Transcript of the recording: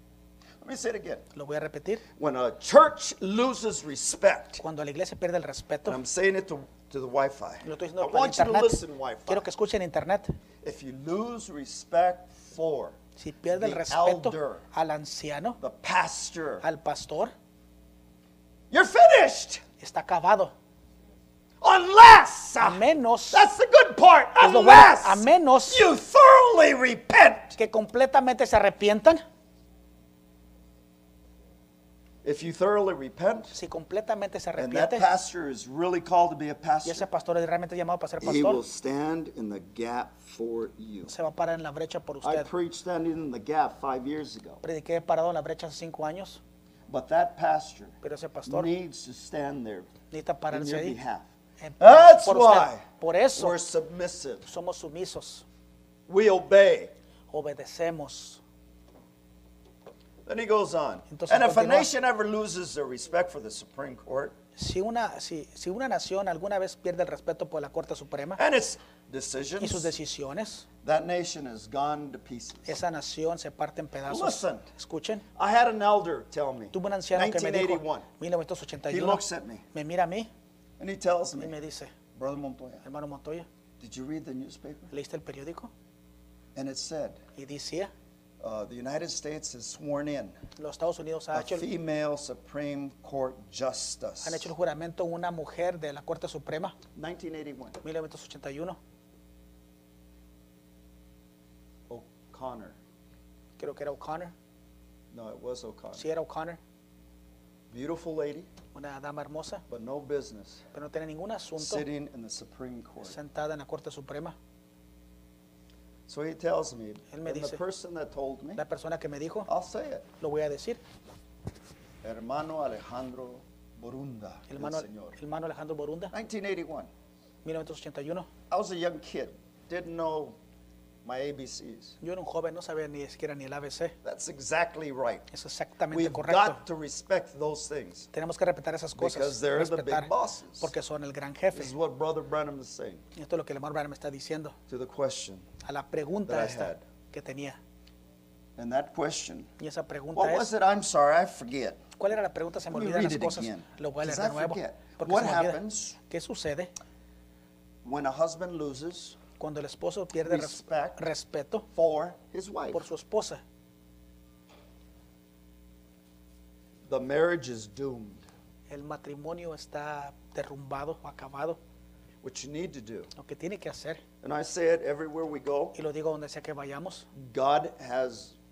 Let me say it again. Lo voy a repetir. When a church loses respect, Cuando la iglesia pierde el and respeto, I'm saying it to, to the Wi-Fi. lo estoy I diciendo por want you to internet. listen, Wi-Fi. Quiero que escuchen internet. If you lose respect for Si pierde el The respeto elder. al anciano, the pastor, al pastor, you're finished. está acabado. Unless A menos that's the good part. Es lo bueno. Unless A menos- you thoroughly repent. que completamente se arrepientan. If you thoroughly repent, Si completamente se and that arrepienten pastor is really called to be a y ese pastor, pastor es realmente llamado para ser he will pastor, stand in the gap for you. se va a parar en la brecha por I usted. preached standing in the gap five years ago, Prediqué parado en la brecha hace cinco años, but that pastor pero ese pastor needs to stand there necesita on pararse your ahí. behalf. en- That's por, why usted. por eso We're submissive. somos sumisos, We obey. obedecemos. Then he goes on. Entonces, and if a continúa. nation ever loses their respect for the Supreme Court Si una, si, si una nación alguna vez pierde el respeto por la Corte Suprema and its y sus decisions, decisiones, that nation has gone to pieces. esa nación se parte en pedazos. Listen. Escuchen, I had an elder tell me, tuve un anciano que me dijo, 1981, he 1981, looks at me me mira a mí and he tells y me, me dice, Brother Montoya, hermano Montoya, did you read the newspaper? ¿leíste el periódico? And it said, Y decía, uh, the United States has sworn in los Estados Unidos ha a Ah, hecho el- female Supreme Court justice. han hecho el juramento una mujer de la Corte Suprema, 1981, 1981, O'Connor. creo que era O'Connor, No, it was O'Connor. si era O'Connor, Beautiful lady, una dama hermosa, but no business pero no tiene ningún asunto sitting in the Supreme Court. sentada en la Corte Suprema. So he tells me, Él me and the dice. person that told me, La persona que me dijo, I'll say it, lo voy a decir, Hermano Alejandro Borunda, el el hermano, señor. el hermano Alejandro Borunda, 1981. 1981. I was a young kid, didn't know my ABCs. Yo era un joven, no sabía ni siquiera ni el ABC. That's exactly right. Es exactamente We've correcto. got to respect those things. Tenemos que respetar esas cosas. Because they're the big respetar, bosses. porque son el gran This is jefe. what Brother Branham is saying Esto es lo que el hermano Branham está diciendo to the question. a la That pregunta I esta had. que tenía. And that question, Y esa pregunta what es, was it? I'm sorry, I forget. ¿cuál era la pregunta? Se Let me me read olvidan las it cosas. again, Lo voy a leer 'cause de I nuevo. forget. Porque What se me olvida. happens- ¿Qué sucede? when a husband loses Cuando el esposo pierde res- Respect. respeto for his wife, por su esposa, the marriage is doomed. el matrimonio está derrumbado o acabado. What you need to do, Lo que tiene que hacer, and I say it everywhere we go, y lo digo donde sea que vayamos, God has